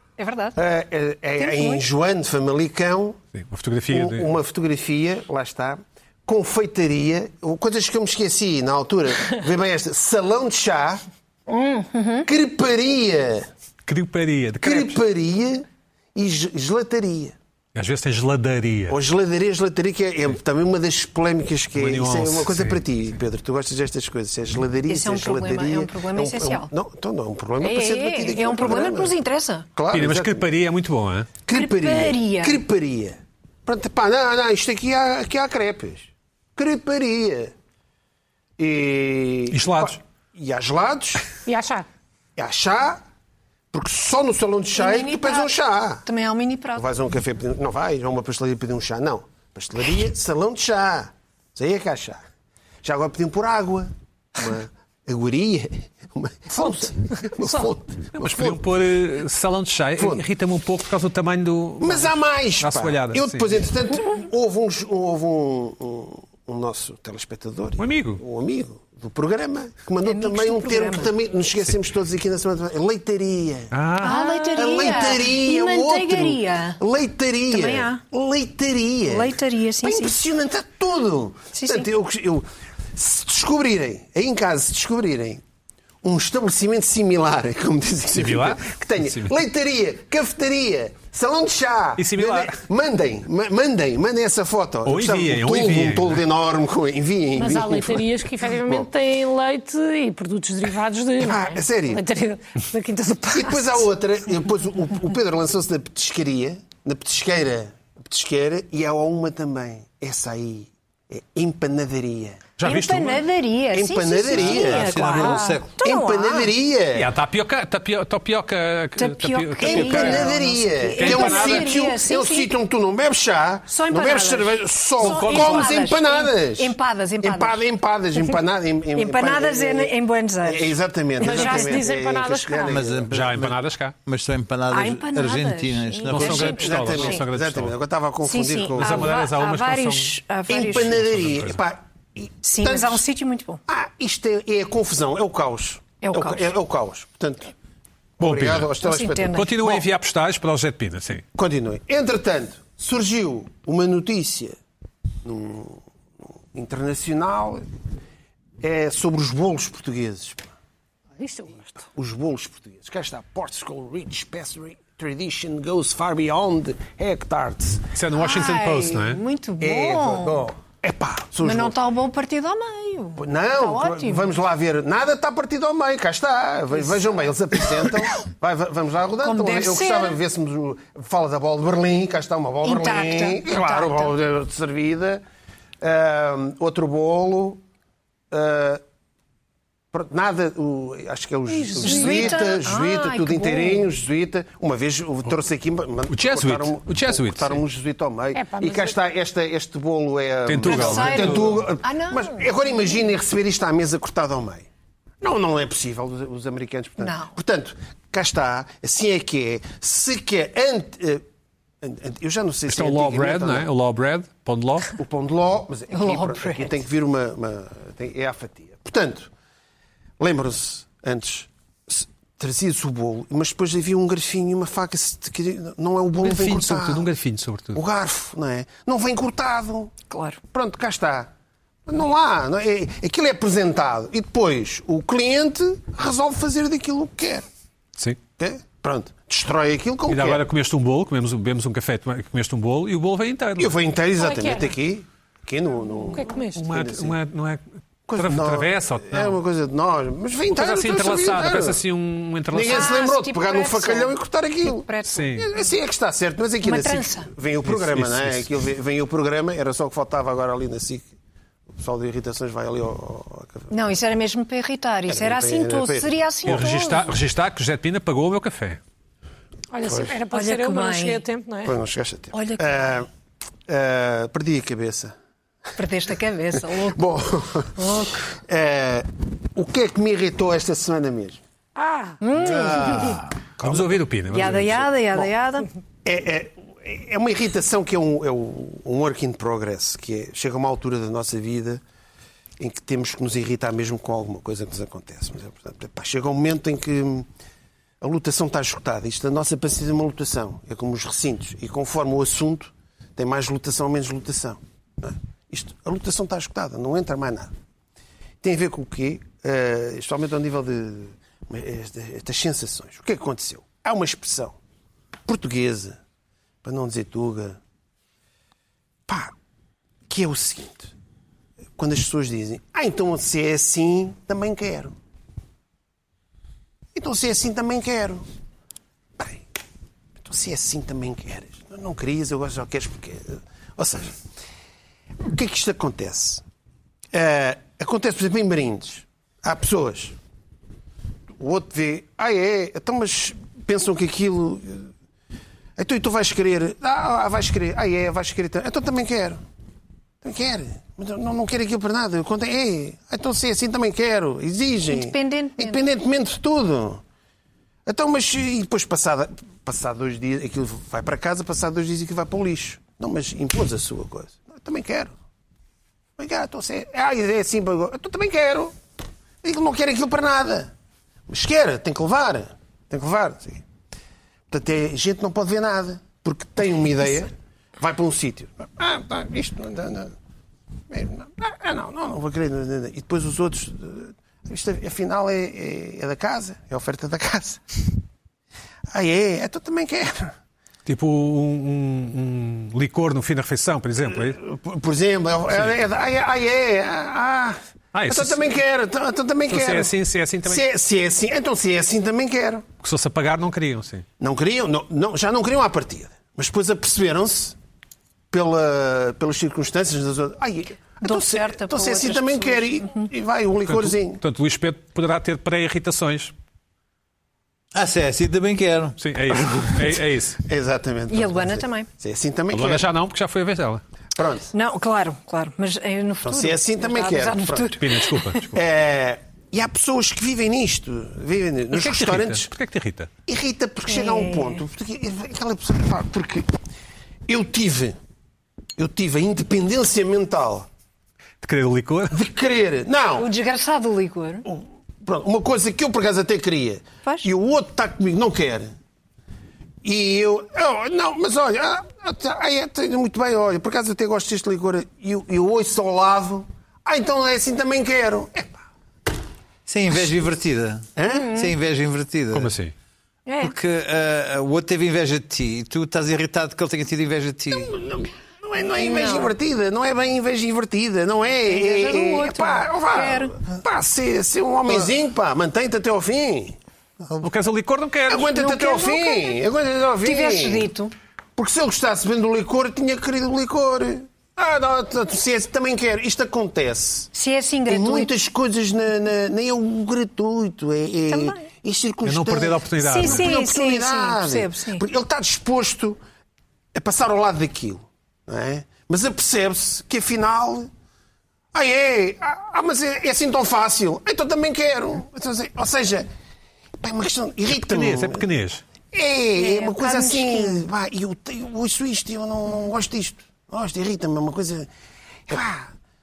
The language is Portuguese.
É verdade. ah, ah, ah, Temos em muito. João de Famalicão Sim, Uma fotografia. um- de- uma fotografia, lá está, confeitaria, ou coisas que eu me esqueci na altura. Vê bem esta: salão de chá, creparia, Creparia, de crepes. creparia e ge- gelataria. Às vezes tem geladaria. Ou geladaria, gelataria, que é, é também uma das polémicas que é. Uma Isso é nuance, uma coisa sim, para ti, Pedro. Tu gostas destas coisas. Se é geladaria, Esse se é é um problema, gelataria. é um problema é essencial. é um- não, então não é um problema É, para ser é, debatido aqui é um no problema que nos interessa. Claro, Pina, mas exatamente. creparia é muito bom, hein? Creparia. Creparia. Creparia. Pronto, pá, não, não, isto aqui há, aqui há crepes. Creparia. E. E gelados. Pá, E há gelados, E achar. e há chá, porque só no salão de chá é que tu pedes um chá. Também há um mini prato. Vais a um café pedir. Não vais, a uma pastelaria pedir um chá. Não. Pastelaria, salão de chá. Isso aí é que há chá. Já agora pediam por água. Uma aguaria. Uma fonte. Uma fonte. Uma Mas podiam fonte. pôr eh, salão de chá. Irrita-me um pouco por causa do tamanho do. Mas há mais. Dá pá. soalhada, Eu sim. depois, entretanto, houve, uns, houve um, um- um nosso telespectador. Um amigo. Um amigo do programa, que mandou Amigos também do um termo programa. que também nos esquecemos todos aqui na semana passada. Leitaria. Ah, Ah, leitaria. A leitaria, E o manteigaria. outro. Leitaria. Também há. Leitaria. Leitaria, sim, Pá, sim. impressionante, há tudo. Sim, Portanto, sim. Eu, eu- se descobrirem, aí em casa, se descobrirem um estabelecimento similar, como dizem, Similar? que tenha Sim. leitaria, cafetaria, salão de chá. E similar. Mandem, ma- mandem, mandem essa foto. Eu gostava de enviem, um ou toldo, enviem. um toldo enorme, com- enviem. Mas há enviem. leitarias que efetivamente têm leite e produtos derivados de. não Ah, é? a sério? Leitaria da Quinta do Passo. E depois há outra, e depois o, o Pedro lançou-se na petiscaria, na petisqueira, petisqueira, e há uma também, essa aí, é empanadaria. já viste uma? Empanadaria. Sim, sim, Empanadaria. sim, sim, é Sim, claro. na Vila do Século. Então não há. E empanadaria! É, há é tapioca, tapio, tapioca, Tapioca. Empanadaria! Que é um Empanada. sítio, Sim, é um sim. sítio onde tu não bebes chá, Só não bebes empanadas. cerveja, só, Só comes empanadas. empanadas. Em- empadas, empadas. Empada, empadas, empanada, em- em- Empanadas em, em Buenos É, Aires. exatamente, Mas já se exatamente. diz É, é empanadas cá. castelhano. Mas, Já há empanadas cá. mas são empanadas, Há empanadas, argentinas. sim. não é? Não são Sim, grandes pistolas. Exatamente, Não são grandes exatamente. pistolas. Agora estava a Sim, confundir sim. Ah, com... Mas há, há maneiras, há va- há umas que não vários, há vários. Empanadaria. coisa. Epá, e Sim, mas tantos- há um sítio muito bom. Ah, isto é, é a confusão, é o caos. É o caos. É, é o caos. Portanto, Bom, obrigado Pedro. aos Não se telespectadores. entendem. Continuem a Bom. enviar postais para o Jet Pina, sim. Continue. Entretanto, surgiu uma notícia num- internacional é sobre os bolos portugueses. Isto eu gosto. Os bolos portugueses. Cá está. Portugal Rich Pastry Tradition goes far beyond hectares. Isso é no Washington Ai, Post, não é? Muito bom. É, bom. Epá, são os Mas não bolos. está o bom partido ao meio. Não, Está Tá ótimo. vamos lá ver. Nada está partido ao meio, cá está. Ve- Vejam bem, eles apresentam. Vai, va- vamos lá rodando. Como Então, deve Eu ser. gostava de vêssemos. o- Fala da bola de Berlim, cá está uma bola de Intacta, Berlim. Claro, intacta. bola de servida. Ahm, outro bolo. Ah, pronto, nada, o- acho que é os, os jesuíta. jesuíta, jesuíta, Ai, tudo que inteirinho, jesuíta. Uma vez eu trouxe aqui. O jesuíta, o jesuíta, Cortaram um jesuíta ao meio. É pá, e mas cá eu- está, esta- este bolo é. Tentugal. Travesseiro. Tentugal. Ah, não. Mas agora imaginem receber isto à mesa cortada ao meio. Não, não é possível, os, os americanos. Portanto, Não. portanto, cá está, assim é que é. Se quer. Ante, eh, ante- ante- eu já não sei Isto se é é o Law antigamente Bread, ou não é? O Law Bread, pão de ló. O pão de ló, mas aqui, Law pronto, aqui bread. tem que vir uma. uma- tem- é à fatia. Portanto, lembram-se, antes se- trazia-se o bolo, mas depois havia um garfinho e uma faca. Se te queria- não é o bolo vem Garfinho, cortado. sobretudo. Um garfinho, sobretudo. O garfo, não é? Não vem cortado. Claro. Pronto, cá está. Não há. não é- aquilo é apresentado. E depois o cliente resolve fazer daquilo que quer. Sim. É? Pronto. Destrói aquilo como E quer. agora comeste um bolo, comemos, bebemos um café, toma- comeste um bolo e o bolo vem inteiro. Eu vou inteiro Qual é que exatamente era? aqui. Aqui no. no- O que é que comeste? Uma, Sim, sim. uma, não é. coisa tra- de nós. Travessa ou É não? uma coisa de nós. Mas vem Uma coisa assim inteiro. então, vem entrelaçada, inteiro. parece assim um entrelaçado. Ninguém se Ah, lembrou de assim, tipo pegar num pretzel. facalhão e cortar Tipo aquilo. Pretzel. Sim. É, Assim é que está certo, mas aqui Uma na trança. SIC vem o programa, isso, não é? isso. Aquilo vem, vem o programa, era só o que faltava agora ali na SIC. O pessoal de irritações vai ali ao, ao, ao Não, isso era mesmo para irritar. Isso Era era para- assim era todo. para- Seria assim Eu todo. registar, registar que o Jet Pina pagou o meu café. Olha, se- era para Olha ser que eu, mas não bem. cheguei a tempo, não é? Pois não chegaste a tempo. Olha que Ah, ah, perdi a cabeça. Perdeste a cabeça, louco. Bom, ah, o que é que me irritou esta semana mesmo? Ah! Vamos ouvir o Pina. vamos Yada, ouvir. yada, yada, yada. É, é- é uma irritação que é, um, é um um work in progress, que é, chega a uma altura da nossa vida em que temos que nos irritar mesmo com alguma coisa que nos acontece. Mas, é, portanto, epá, chega um momento em que a lutação está esgotada. Isto, a nossa paciência é uma lutação. É como os recintos. E conforme o assunto, tem mais lutação ou menos lutação. não é? Isto, a lutação está esgotada, não entra mais nada. Tem a ver com o quê? Eh, especialmente ao nível de estas, estas sensações. O que é que aconteceu? Há uma expressão portuguesa, para não dizer tuga, pá, que é o seguinte. Quando as pessoas dizem, ah, então se é assim, também quero. Então se é assim, também quero. Bem, então se é assim, também queres. Não, não querias, agora já queres porque... Ou seja, o que é que isto acontece? Ah, acontece, por exemplo, em Marindes. Há pessoas. O outro vê, ah, é, então, mas pensam que aquilo. eh, Então, e tu vais querer. Ah, ah, vais querer. Ah, é, vais querer. tam- Então também quero. Também quero. Mas eu não, não quero aquilo para nada. Quando é, é, então se é assim também quero. Exigem. Independentemente. Independentemente de tudo. Então, mas. E depois, passado, passado dois dias, aquilo vai para casa, passado dois dias, aquilo vai para o lixo. Não, mas impôs a sua coisa. Também quero. Mas Vem cá, estou a ser. Ah, é assim para agora. Eu também quero. Ele não quer aquilo para nada. Mas quer, tem que levar. Tem que levar. Sim. Portanto, é, a gente não pode ver nada. Porque tem uma ideia, vai para um sítio. Ah, tá, isto não, não, não. Ah, não, não, não vou querer. não, não, não. E depois os outros. eh, Isto, afinal, é, é, é da casa. É a oferta da casa. Ah, é? Então também quero. Tipo um, um- um licor no fim da refeição, por exemplo. é? Por por exemplo, é, é, é, ah, é, ah, é, ah, ah. Ah, isso então sim. também quero, então, então também Então, se quero. é assim, se é assim também. Se é, se é assim, então se é assim também quero. Porque se fosse a pagar, não queriam, sim. Não queriam, não, não, já não queriam à partida, mas depois aperceberam-se pela, pelas circunstâncias das outras. Ai, então, se, oferta então para se é assim outras Uhum. também quero e, e vai um licorzinho. Portanto, Luís Pedro poderá ter pré-irritações. Ah, se é assim, também quero. Sim, é isso. É, é isso. Exatamente. E a Luana também. Se é assim também A Luana quero. já não, porque já foi a vez dela. Pronto. Não, claro, claro. Mas eh, no futuro. se é assim, também Já- quero. já no Pronto. futuro. Pina, desculpa. desculpa. É, e há pessoas que vivem nisto, vivem Mas nos porquê é que te restaurantes. irrita? Porquê é que te irrita? Irrita porque chega a um ponto. Porque, aquela pessoa, pá, porque eu tive, eu tive a independência mental De querer o licor? de querer. Não! O desgraçado do licor. Pronto, uma coisa que eu por acaso até queria Faz. e o outro está comigo, não quer. E eu, "Oh, não, mas olha, ah, ah, tá, ah, é, tá, muito bem, olha, por acaso eu até gosto deste licor. E eu, eu ouço ao lado, ah, então é assim também quero. Epá, Isso é inveja invertida. Hã? Isso é inveja invertida. Como assim? É. Porque ah, ah, o outro teve inveja de ti e tu estás irritado que ele tenha tido inveja de ti. não, não é, não é inveja Não. invertida, não é bem inveja invertida, não é. é, inveja do é, outro, pá, vá, quero. pá, ser, ser um homenzinho, pá, mantém-te até ao fim. Não queres o licor? Não queres. Aguenta-te até quero, ao não fim. quero. Aguenta-te até ao fim. Tivesses dito. Porque se eu gostasse bem do licor, eu tinha querido o licor. Ah, não, não, se esse também quero. Isto acontece. Se é assim Tem gratuito. muitas coisas, na, na- nem é o gratuito, é, é, Também. é Eu circunstância. não perder a oportunidade. Sim, não é? sim. Perder a oportunidade. percebo, sim. Porque ele está disposto a passar ao lado daquilo, não é? Mas apercebe-se que afinal. Ah, é? Ah, mas é, é assim tão fácil. Então também quero. Então, ou seja, pá, é uma questão. Irrita-me. Pequenez, é pequenez. É, é É, uma um coisa bocado assim. mesquinho. Pá, eu, te- eu ouço isto e eu não, não gosto disto. Não Gosto, irrita-me. É uma coisa. Pá,